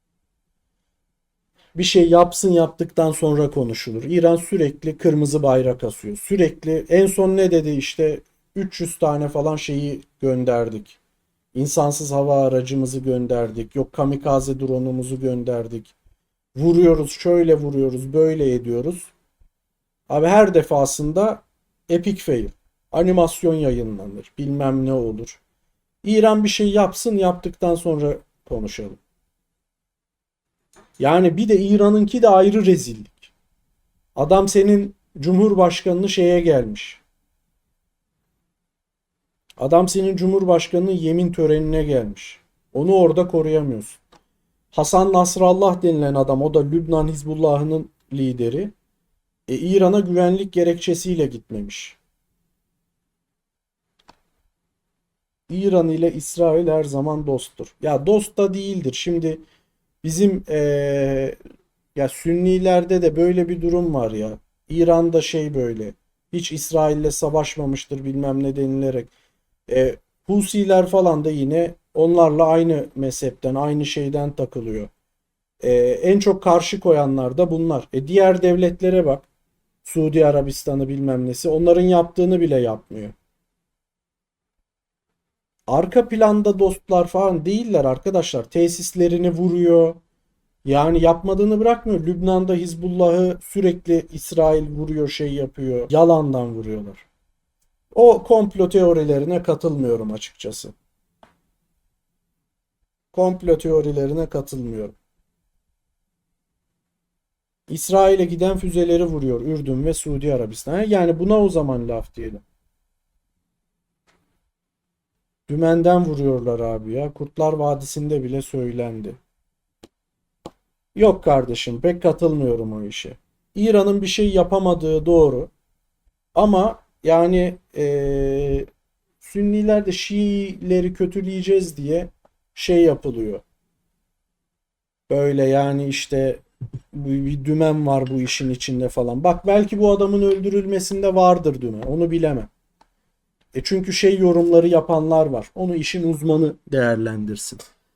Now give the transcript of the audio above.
bir şey yapsın yaptıktan sonra konuşulur. İran sürekli kırmızı bayrak asıyor. Sürekli en son ne dedi işte 300 tane falan şeyi gönderdik. İnsansız hava aracımızı gönderdik. Yok kamikaze drone'umuzu gönderdik. Vuruyoruz, şöyle vuruyoruz, böyle ediyoruz. Abi her defasında epic fail. Animasyon yayınlanır. Bilmem ne olur. İran bir şey yapsın yaptıktan sonra konuşalım. Yani bir de İran'ınki de ayrı rezillik. Adam senin Cumhurbaşkanını şeye gelmiş. Adam senin Cumhurbaşkanının yemin törenine gelmiş. Onu orada koruyamıyorsun. Hasan Nasrallah denilen adam o da Lübnan Hizbullah'ının lideri. E, İran'a güvenlik gerekçesiyle gitmemiş. İran ile İsrail her zaman dosttur. Ya dost da değildir. Şimdi bizim eee, ya Sünnilerde de böyle bir durum var ya. İran'da şey böyle. Hiç İsrail'le savaşmamıştır bilmem ne denilerek. E, Husiler falan da yine onlarla aynı mezhepten, aynı şeyden takılıyor. E, en çok karşı koyanlar da bunlar. E, diğer devletlere bak. Suudi Arabistan'ı bilmem nesi. Onların yaptığını bile yapmıyor. Arka planda dostlar falan değiller arkadaşlar. Tesislerini vuruyor. Yani yapmadığını bırakmıyor. Lübnan'da Hizbullah'ı sürekli İsrail vuruyor, şey yapıyor. Yalandan vuruyorlar. O komplo teorilerine katılmıyorum açıkçası. Komplo teorilerine katılmıyorum. İsrail'e giden füzeleri vuruyor Ürdün ve Suudi Arabistan'a. Yani buna o zaman laf diyelim. Dümenden vuruyorlar abi ya. Kurtlar Vadisi'nde bile söylendi. Yok kardeşim pek katılmıyorum o işe. İran'ın bir şey yapamadığı doğru. Ama yani eee Sünniler de Şiileri kötüleyeceğiz diye şey yapılıyor. Böyle yani işte bir dümen var bu işin içinde falan. Bak belki bu adamın öldürülmesinde vardır dümen. Onu bilemem. E çünkü şey yorumları yapanlar var. Onu işin uzmanı değerlendirsin.